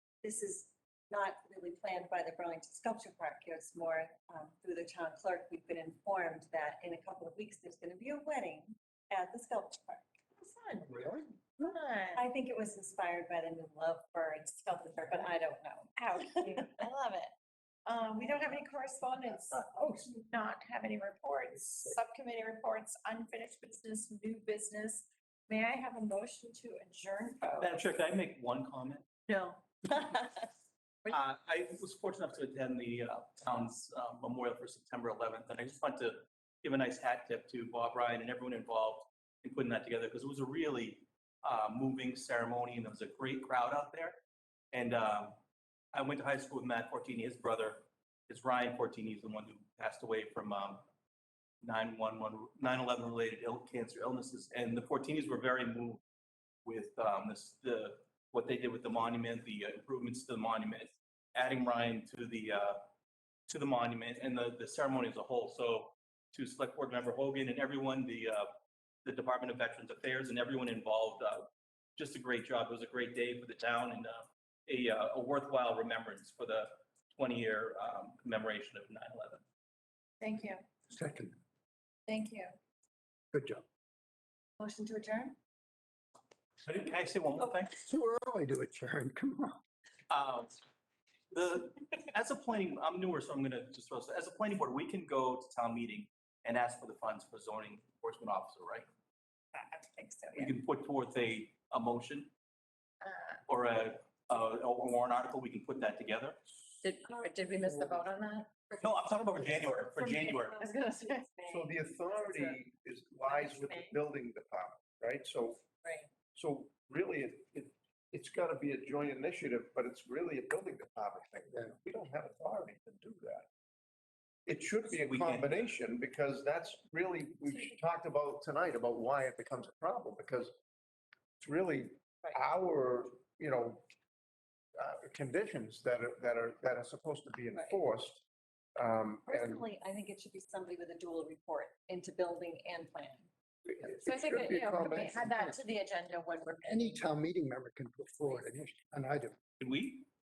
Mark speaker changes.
Speaker 1: this is not really planned by the Burlington Sculpture Park. It's more, um, through the town clerk. We've been informed that in a couple of weeks, there's gonna be a wedding at the sculpture park.
Speaker 2: Fun,
Speaker 3: Really?
Speaker 2: fun.
Speaker 1: I think it was inspired by the new Lovebird sculpture, park, but I don't know.
Speaker 2: How cute. I love it. Um, we don't have any correspondence. Oh, we do not have any reports, subcommittee reports, unfinished business, new business. May I have a motion to adjourn? folks?
Speaker 3: Madam Chair, can I make one comment?
Speaker 2: No. Please.
Speaker 3: Uh, I was fortunate enough to attend the uh, town's uh, memorial for September 11th, and I just want to give a nice hat tip to Bob Ryan and everyone involved in putting that together, because it was a really uh, moving ceremony, and there was a great crowd out there. And um, I went to high school with Matt Fortini, his brother, is Ryan Fortini, he's the one who passed away from um, 911, 9/11-related ill, cancer illnesses. And the Fortinis were very moved with um, this, the what they did with the monument, the uh, improvements to the monument, adding Ryan to the, uh, to the monument and the, the ceremony as a whole. So to Select Board Member Hogan and everyone, the, uh, the Department of Veterans Affairs and everyone involved, uh, just a great job. It was a great day for the town and, uh, a, uh, a worthwhile remembrance for the 20-year, um, commemoration of 9/11.
Speaker 2: Thank you,
Speaker 4: Second,
Speaker 2: thank you.
Speaker 4: good job.
Speaker 2: Motion to adjourn?
Speaker 3: So Can I say one more thing?
Speaker 4: It's Too early to adjourn, come on.
Speaker 3: Um, The, as a planning, I'm newer, so I'm going to just throw, this- as a planning board, we can go to town meeting and ask for the funds for zoning enforcement officer, right?
Speaker 2: I I think so,
Speaker 3: We
Speaker 2: yeah.
Speaker 3: can put forth a, a motion
Speaker 2: Uh,
Speaker 3: or a, a a warrant article, we can put that together.
Speaker 2: Did, did we miss the vote on that?
Speaker 3: No, I'm talking about for January, for January.
Speaker 2: I was gonna say.
Speaker 5: So the authority is, lies with the
Speaker 1: Management.
Speaker 5: building department, right? So,
Speaker 1: Right.
Speaker 5: so really, it, it, it's gotta be a joint initiative, but it's really a building department thing.
Speaker 4: Yeah.
Speaker 5: We don't have authority to do that. It should be a
Speaker 3: We can-
Speaker 5: combination, because that's really, we've talked about tonight, about why it becomes a problem, because it's really
Speaker 1: Right.
Speaker 5: our, you know, uh, conditions that are, that are, that are supposed to be
Speaker 1: Right.
Speaker 5: enforced. Um, and
Speaker 1: Personally, I think it should be somebody with a dual report into building and planning.
Speaker 5: it
Speaker 2: So I
Speaker 5: it
Speaker 2: think,
Speaker 5: should
Speaker 2: that,
Speaker 5: be
Speaker 2: you
Speaker 5: a
Speaker 2: know, we
Speaker 5: combination.
Speaker 2: add that to the agenda when we're.
Speaker 4: Any town meeting member can put forward an issue, an item.
Speaker 3: Can we?